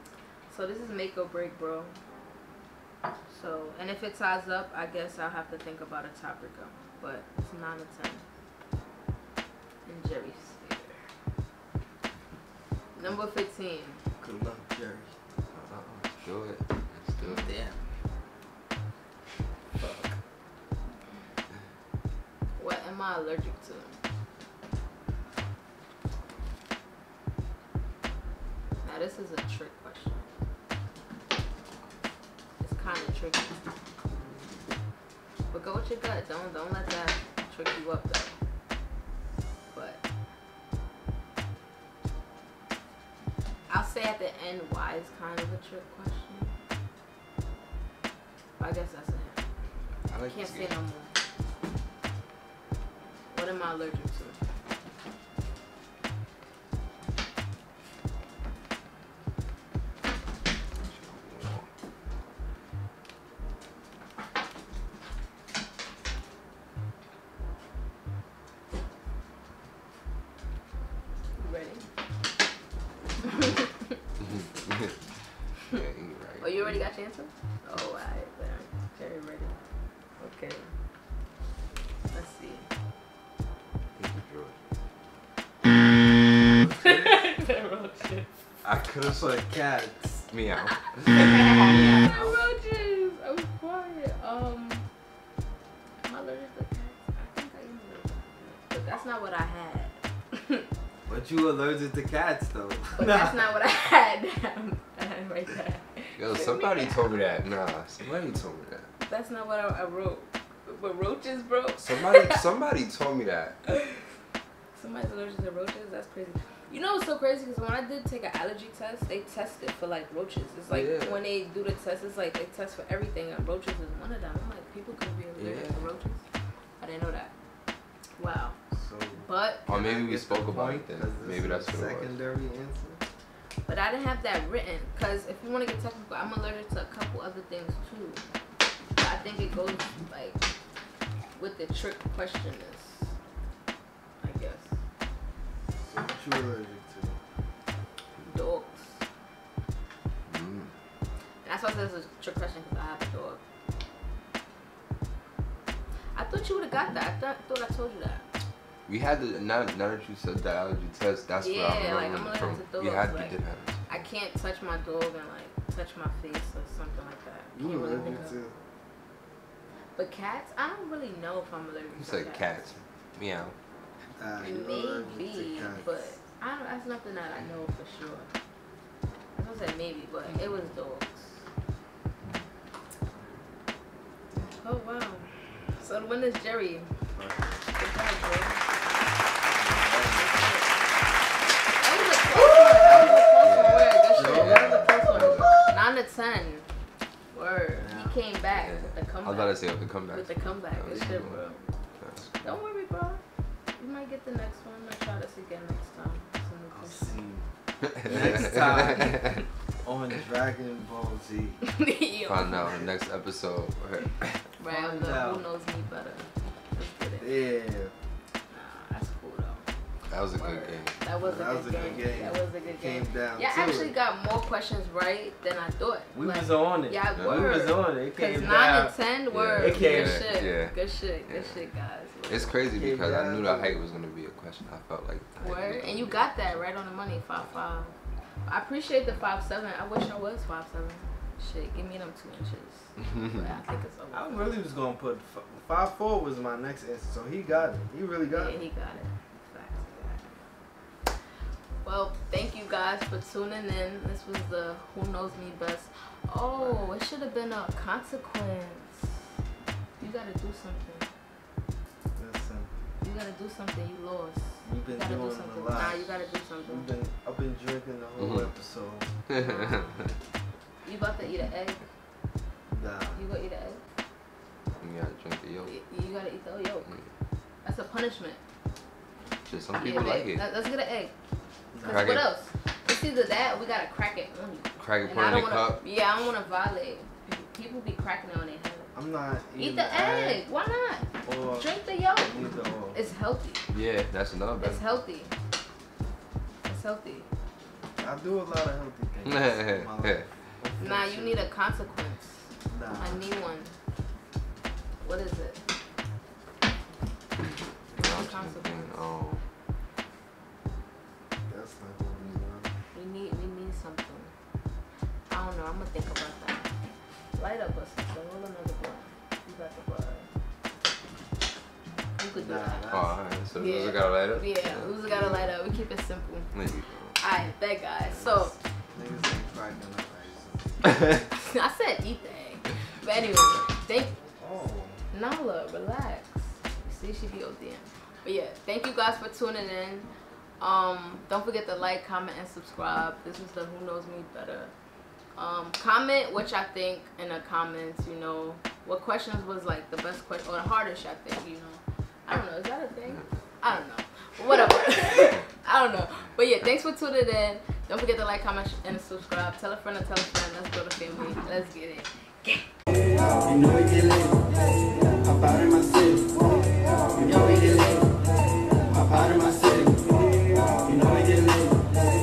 So this is make or break, bro. So, and if it ties up, I guess I'll have to think about a tiebreaker. But it's 9 or 10. And Jerry's here. Number 15. Good luck, Jerry. Uh-uh. Do it. Let's do it. Damn. Fuck. What am I allergic to? Now this is a trick question. It's kind of tricky. But go with your gut. Don't don't let that trick you up though. At why it's kind of a trick question. I guess that's it. I like Can't say no more. What am I allergic to? I could have said cats. Meow. roaches. I was quiet. Um, am I allergic to cats? I think I am to but that's not what I had. But you allergic to cats, though. But that's not what I had. right there. Yo, somebody told me that. Nah, somebody told me that. That's not what I, I wrote. But roaches, bro. Somebody, somebody told me that. Somebody's allergic to roaches. That's crazy. You know what's so crazy? Because when I did take an allergy test, they tested for like roaches. It's like Yeah. when they do the test, it's like they test for everything, and roaches is one of them. I'm like, people could be allergic to roaches. I didn't know that. Wow. So, But Or maybe we spoke about point? it then. 'Cause Maybe that's a what it was. secondary answer. but I didn't have that written. Cause if you want to get technical, I'm allergic to a couple other things too. But I think it goes like with the trick question is, what you allergic to? dogs. Mm. And that's why I said it's a trick question because I have a dog. I thought you would have got that. I thought, thought I told you that. We had the now, now that you said the allergy test. That's what Yeah, I like, remember I'm allergic from. to we had like- we did have. I can't touch my dog and like touch my face or something like that. You Can't really think allergic of- to? But cats, I don't really know if I'm allergic You to said cats. Meow. Maybe, but I don't, that's nothing that I know for sure. I was gonna say maybe, but it was dogs. Oh wow. So the winner's Jerry. Good Jerry. That was a close one. That was a close one. Where? Good shit. That was a close one. Nine to ten. Word. Yeah. He came back Yeah. with the comeback. I was about to say with the comeback. With the comeback. Good shit, bro. Don't worry, bro. You might get the next one. I'll try this again next time. I'll see next time on Dragon Ball Z. Find out in the next episode. Right, Find the out. who knows me better. Let's get it. Yeah. That was a good game. That was, That a, was good a good game. game. That was a good Came game. down Yeah, to actually it. got more questions right than I thought. We Like, was on it. Yeah, Yeah. We word. was on it. It Cause came nine down. and ten Yeah. were It good came- shit. yeah. Good shit. Good Yeah. shit, guys. It's crazy Came because I knew the height was gonna be a question. I felt like the Word, and you got that right on the money, five five. I appreciate the five seven. I wish I was five seven. Shit, give me them two inches. But I think it's over. I really was gonna put f- five four was my next answer, so he got it. He really got yeah, it. he got it. Well, thank you guys for tuning in. This was the Who Knows Me Best. Oh, it should have been a consequence. You gotta do something. Listen, You gotta do something. You lost. You've been gotta do doing something. a lot. Nah, you gotta do We've something. been, I've been drinking the whole Mhm. episode. You about to eat an egg? Nah. You gonna eat an egg? you gotta drink the yolk. You, you gotta eat the yolk. That's a punishment. Just some Yeah, people like it. Let's get an egg. Cause Crack what it. else? It's either that or we gotta crack it on you. Crack it, And put it in don't wanna. cup. Yeah, I don't wanna violate. People be cracking it on their head. I'm not Eat the egg. Why not? Or Drink the yolk. neither or. It's healthy. Yeah, that's another It's better. healthy. It's healthy. I do a lot of healthy things. in my life. Nah, you need a consequence. Nah. I need one. What is it? What's the consequence? um, I don't know. I'm gonna think about that. Light up or something. Roll another blunt. You got the bud. You could do Nah, that. nah. oh, alright. So Yeah. those got a lighter? Yeah, we just gotta light up. We keep it simple. Alright, that guy. So Niggas ain't cracking up ice. go. I said eat the. But anyway, thank Oh. Nala, relax. You see, she be ODing. But yeah, thank you guys for tuning in. Um, don't forget to like, comment, and subscribe. This is the Who Knows Me Better. Um, comment what y'all think in the comments. You know, what questions was like the best question or the hardest y'all think. You know, I don't know. Is that a thing? I don't know. Whatever. I don't know. But yeah, thanks for tuning in. Don't forget to like, comment, and subscribe. Tell a friend and tell a friend. Let's go to family. Let's get it. You